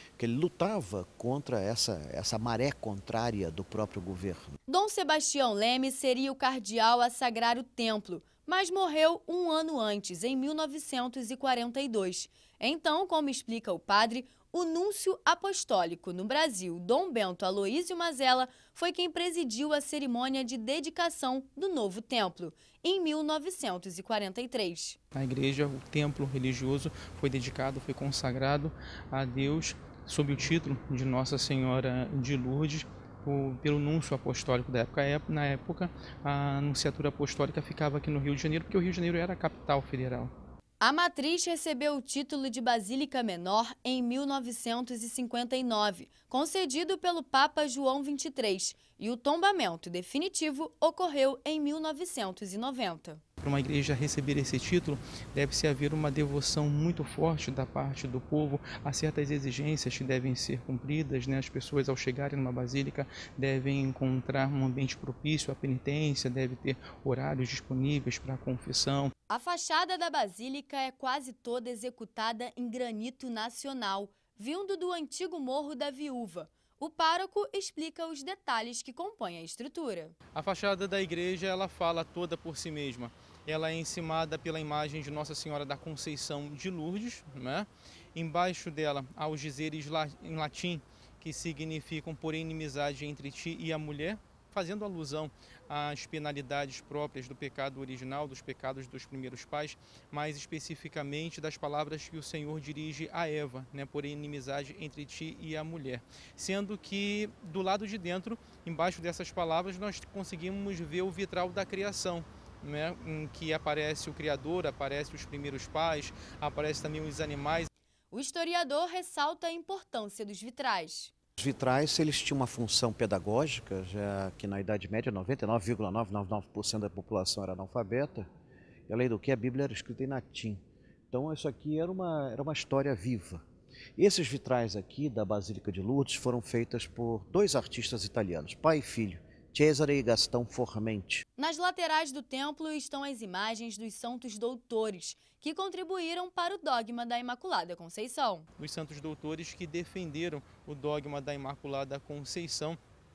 que ele lutava contra essa, essa maré contrária do próprio governo. Dom Sebastião Leme seria o cardeal a sagrar o templo, mas morreu um ano antes, em 1942. Então, como explica o padre, o núncio apostólico no Brasil, Dom Bento Aloísio Mazella, foi quem presidiu a cerimônia de dedicação do novo templo, em 1943. A igreja, o templo religioso, foi dedicado, foi consagrado a Deus sob o título de Nossa Senhora de Lourdes, pelo núncio apostólico da época. Na época, a anunciatura apostólica ficava aqui no Rio de Janeiro, porque o Rio de Janeiro era a capital federal. A matriz recebeu o título de Basílica Menor em 1959, concedido pelo Papa João XXIII, e o tombamento definitivo ocorreu em 1990. Para uma igreja receber esse título, deve-se haver uma devoção muito forte da parte do povo a certas exigências que devem ser cumpridas. Né? As pessoas, ao chegarem numa basílica, devem encontrar um ambiente propício à penitência, deve ter horários disponíveis para a confissão. A fachada da basílica é quase toda executada em granito nacional, vindo do antigo Morro da Viúva. O pároco explica os detalhes que compõem a estrutura. A fachada da igreja ela fala toda por si mesma ela é encimada pela imagem de Nossa Senhora da Conceição de Lourdes, né? Embaixo dela há os dizeres em latim que significam por inimizade entre ti e a mulher, fazendo alusão às penalidades próprias do pecado original, dos pecados dos primeiros pais, mais especificamente das palavras que o Senhor dirige a Eva, né, por inimizade entre ti e a mulher. Sendo que do lado de dentro, embaixo dessas palavras, nós conseguimos ver o vitral da criação, né, em que aparece o Criador, aparece os primeiros pais, aparece também os animais. O historiador ressalta a importância dos vitrais. Os vitrais eles tinham uma função pedagógica, já que na Idade Média 99,999% da população era analfabeta, e além do que a Bíblia era escrita em latim. Então isso aqui era uma, era uma história viva. Esses vitrais aqui da Basílica de Lourdes foram feitos por dois artistas italianos, pai e filho. Cesare e Gastão Formenti. Nas laterais do templo estão as imagens dos santos doutores, que contribuíram para o dogma da Imaculada Conceição. Os santos doutores que defenderam o dogma da Imaculada Conceição